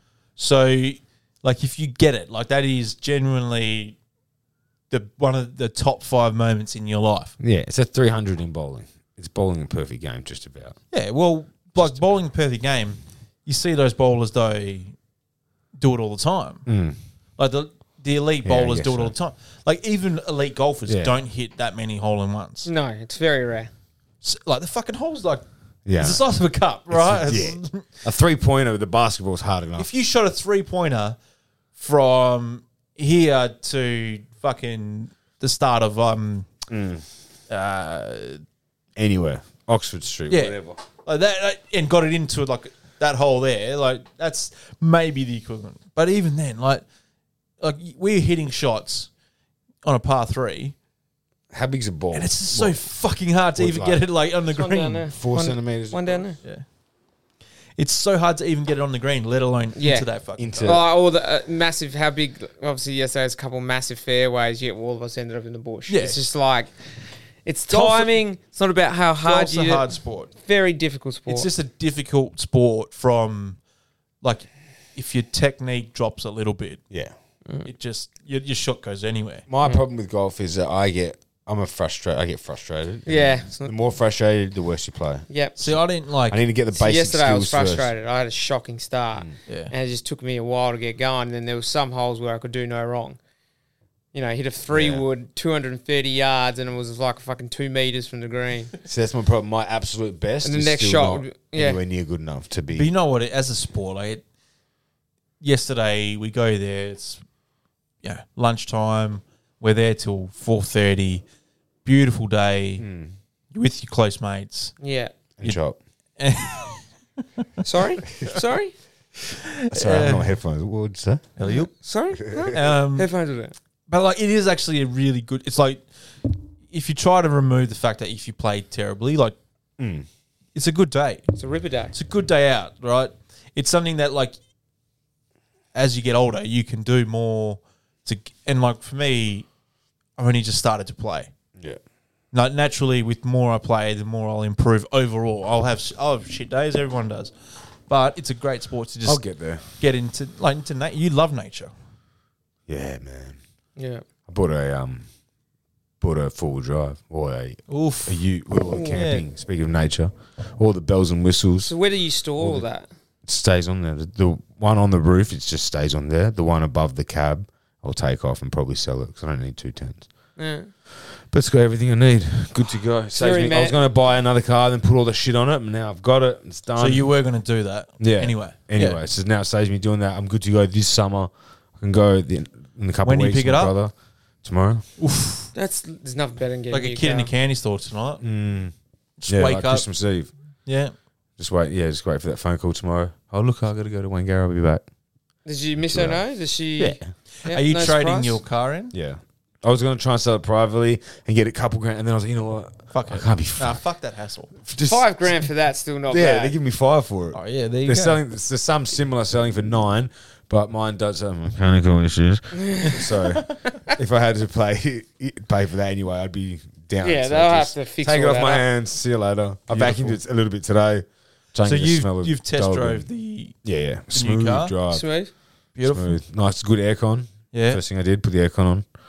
So, like if you get it, like that is genuinely the one of the top five moments in your life. Yeah, it's a 300 in bowling. It's bowling a perfect game, just about. Yeah. Well, like bowling a perfect game, you see those bowlers though do it all the time. Like the the elite Hmm. Yeah, I bowlers guess do it all so. the time. Like even elite golfers Yeah. don't hit that many hole in ones. No, it's very rare. S- Like the fucking holes like. Yeah. It's the size of a cup, right? It's- yeah. a three pointer with the basketball's hard enough. if you shot a three pointer from here to fucking the start of um Anywhere. Oxford Street, yeah whatever. like that, that- and got it into like that hole there like that's maybe the equivalent but even then like like we're hitting shots on a par three How big's a ball? and it's just so fucking hard to What's even that? get it like on the One down there. green Four One- centimeters One down there. it's so hard to even get it on the green let alone Yeah. into that fucking into. Oh, all the uh, massive, how big? Obviously, yesterday was a couple massive fairways. Yet all of us ended up in the bush. Yeah. it's just like it's Golf's a- timing. it's not about how hard Golf's you. a do- hard sport very difficult sport. It's just a difficult sport from like if your technique drops a little bit, yeah. Mm. it just your, your shot goes anywhere. My problem with golf is that I get, I'm a frustrated, I get frustrated. yeah. It's not, The more frustrated, the worse you play. yep. See, I didn't like I need to get the So basic yesterday I was skills first. frustrated. I had a shocking start, Mm, Yeah. and it just took me a while to get going. And then there were some holes where I could do no wrong. You know, hit a three Yeah. wood, two hundred and thirty yards, and it was like fucking two meters from the green. So that's my problem. My absolute best. And the is next still shot not would be- yeah. anywhere near good enough to be. But you know what? It, as a sport, like it, yesterday we go there. It's yeah lunchtime. We're there till four thirty. Beautiful day. Hmm. You're with your close mates. Yeah. and chop. Sorry, sorry, Sorry, I'm not headphones. What would you say? sorry. No? Um, Headphones are there. But like, it is actually a really good. It's like if you try to remove the fact that if you play terribly, like Mm. it's a good day. It's a ripper day. It's a good day out, right? It's something that like as you get older, you can do more. To and like for me, I've only just started to play. Yeah. Like naturally, with more I play, the more I'll improve overall. I'll have s- I'll have shit days. Everyone does, but it's a great sport to just I'll get there. get into like into nature. You love nature. Yeah, man. Yeah. I bought a um, bought a four wheel drive or a Oof. a ute with Oh, all the camping. Speaking of nature, all the bells and whistles So where do you store all that? it stays on there. The, the one on the roof, it just stays on there. The one above the cab. I'll take off and probably sell it because I don't need two tens. Yeah. But it's got everything I need. Good to go. Saves Sorry, me- I was Matt. going to buy another car, then put all the shit on it, and now I've got it. It's done. so you were going to do that, Yeah. Anyway, Anyway, so now it saves me doing that. I'm good to go this summer. I can go the, in a couple When of do you weeks. pick my it up? brother. Tomorrow. That's there's nothing better than Yeah. getting like a new kid in a car. candy store tonight. Mm. Just Yeah, wake like up. Christmas Eve. Yeah, Just wait. Yeah, just wait for that phone call tomorrow. Oh look, I got to go to Wangara. I'll be back. Did you miss her? No. Does she? yeah, Are you no trading surprise? your car in? Yeah. I was going to try and sell it privately and get a couple grand, and then I was like, you know what? Fuck I it. can't be Nah, fucked. fuck that hassle. Just- five grand for that? Still not Yeah, they bad. give me five for it. Oh yeah, there you They're go. selling. There's some similar selling for nine, but mine does have mechanical issues. so if I had to play pay for that anyway, I'd be down. Yeah, So they'll have just to fix Take it all off that my up. hands. See you later. I Beautiful. vacuumed it a little bit today. Changed so the smell you've of you've test dog. drove the Yeah, yeah, the new smooth car? drive. Smooth. beautiful. Smooth. Nice, good aircon. Yeah, First thing I did, put the aircon on.